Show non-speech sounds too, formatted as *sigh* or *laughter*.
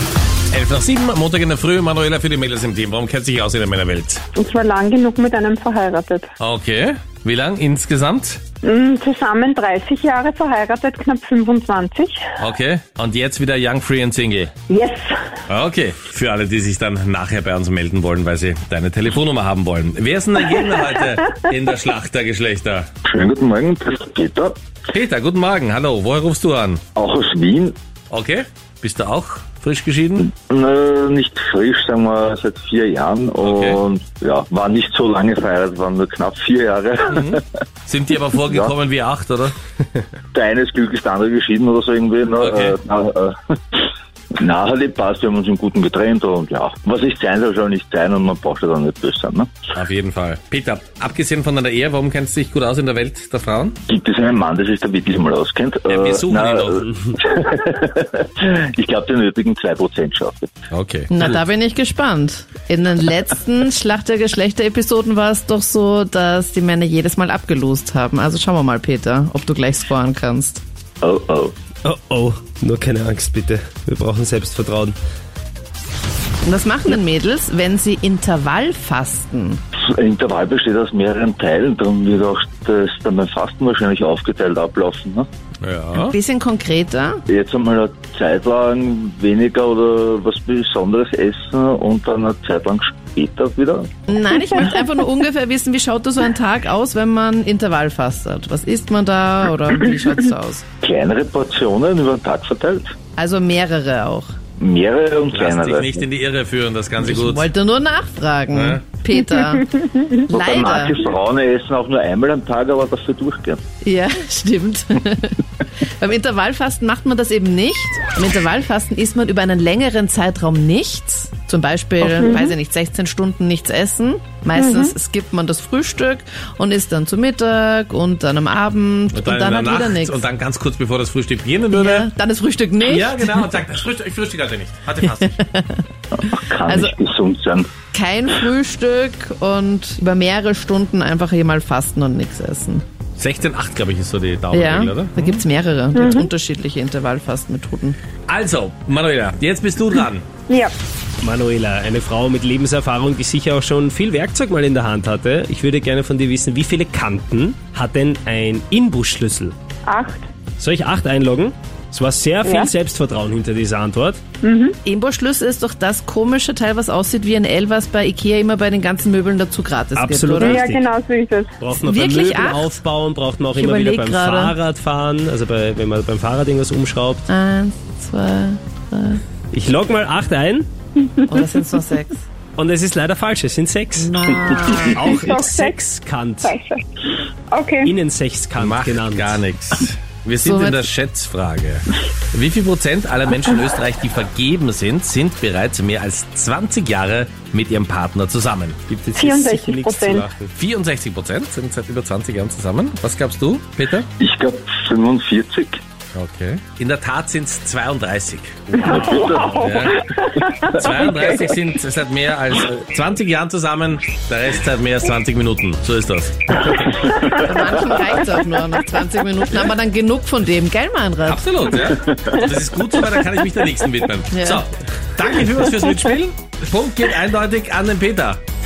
11 nach 7, Montag in der Früh, Manuela für die Mädels im Team. Warum kennt sich aus in der Männerwelt? Ich war lang genug mit einem verheiratet. Okay. Wie lang insgesamt? Mm, Zusammen 30 Jahre verheiratet, knapp 25. Okay. Und jetzt wieder Young, Free and Single. Yes! Okay. Für alle, die sich dann nachher bei uns melden wollen, weil sie deine Telefonnummer haben wollen. Wer ist denn der Gegner heute in der Schlacht der Geschlechter? Schönen guten Morgen, das ist Peter Peter, guten Morgen. Hallo, woher rufst du an? auch aus Wien. Okay. Bist du auch frisch geschieden? Äh, nicht frisch, sagen wir seit vier Jahren Okay. und ja, war nicht so lange verheiratet, waren nur knapp vier Jahre. Mhm. Sind dir aber vorgekommen wie acht, oder? *laughs* Der eine ist glücklich, der andere geschieden oder so irgendwie. Ne? Okay. Äh, na, äh, *laughs* na, hat nicht passt, wir haben uns im Guten getrennt und ja, was nicht sein soll, soll nicht sein und man braucht ja dann nicht böse sein. Ne? Auf jeden Fall. Peter, abgesehen von deiner Ehe, warum kennst du dich gut aus in der Welt der Frauen? Gibt es einen Mann, der sich da wirklich mal auskennt? Äh, Ja, wir suchen na, ihn äh, ich glaube, den nötigen 2% schafft. er. doch. Okay. Na, da bin ich gespannt. In den *laughs* letzten Schlacht der Geschlechter-Episoden war es doch so, dass die Männer jedes Mal abgelost haben. Also schauen wir mal, Peter, ob du gleich scoren kannst. Oh, oh. Oh oh, nur keine Angst bitte. Wir brauchen Selbstvertrauen. Und was machen denn Mädels, wenn sie Intervall fasten? Intervall besteht aus mehreren Teilen, darum wird auch das dann beim Fasten wahrscheinlich aufgeteilt ablaufen. Ne? Ja. Bisschen konkreter. Jetzt einmal eine Zeit lang weniger oder was Besonderes essen und dann eine Zeit lang später wieder. Nein, ich möchte einfach nur ungefähr wissen, wie schaut da so ein Tag aus, wenn man Intervall fastet? Was isst man da oder wie schaut's da aus? Kleinere Portionen über den Tag verteilt. Also mehrere auch. Mehrere und Lass dich kleinere. nicht in die Irre führen, das Ganze gut. Ich wollte nur nachfragen, Ja. Peter. Wobei Leider. manche Frauen essen auch nur einmal am Tag, aber dafür durchgehen. Ja, *laughs* stimmt. Beim Intervallfasten macht man das eben nicht. Im Intervallfasten isst man über einen längeren Zeitraum nichts. Zum Beispiel, weiß ich nicht, 16 Stunden nichts essen. Meistens skippt man das Frühstück und isst dann zu Mittag und dann am Abend und dann, in der hat wieder Nacht nichts. Und dann ganz kurz bevor das Frühstück beginnen ja, würde. dann ist Frühstück nicht. genau. Und sagt, das Frühstück, ich frühstücke heute nicht. Hatte *laughs* fast. Kann Also- nicht gesund sein. Kein Frühstück und über mehrere Stunden einfach hier mal fasten und nichts essen. 16,8, glaube ich, ist so die Ja, Daumenregel, oder? da gibt's mehrere. Da gibt's unterschiedliche Intervallfastenmethoden. Also, Manuela, jetzt bist du dran. Ja, Manuela, eine Frau mit Lebenserfahrung, die sicher auch schon viel Werkzeug mal in der Hand hatte. Ich würde gerne von dir wissen, wie viele Kanten hat denn ein Inbusschlüssel? acht. Soll ich acht einloggen? Es war sehr viel Ja. Selbstvertrauen hinter dieser Antwort. Imbo-Schlüssel ist doch das komische Teil, was aussieht wie ein L, was bei Ikea immer bei den ganzen Möbeln dazu gratis Absolut. gibt, oder? Ja, Richtig. genau so ist es. Braucht man Wirklich beim Möbel acht? aufbauen, braucht man auch Ich immer wieder überleg beim gerade. Fahrradfahren, also bei, wenn man beim Fahrrad irgendwas umschraubt. Eins, zwei, Ich log mal acht ein oder sind es noch *laughs* sechs? und es ist leider falsch, es sind sechs. Auch sag sechs. Sechskant, Scheiße. Okay, Innensechskant Macht genau. genannt. gar nichts. Wir sind Somit- in der Schätzfrage. Wie viel Prozent aller Menschen in Österreich, die vergeben sind, sind bereits mehr als 20 Jahre mit ihrem Partner zusammen? Gibt jetzt 64 sicher nichts zu Prozent. lachen. 64 Prozent sind seit über 20 Jahren zusammen. Was glaubst du, Peter? Ich glaube 45. Okay. In der Tat sind es 32. Ja. 32 sind seit mehr als äh, 20 Jahren zusammen, der Rest seit mehr als 20 Minuten. So ist das. Bei manchen reicht auch nur nach 20 Minuten, aber dann genug von dem. Gell, Meinrad? Absolut, ja. Das ist gut so, weil dann kann ich mich der nächsten widmen. Ja. So, danke vielmals fürs Mitspielen. Punkt geht eindeutig an den Peter.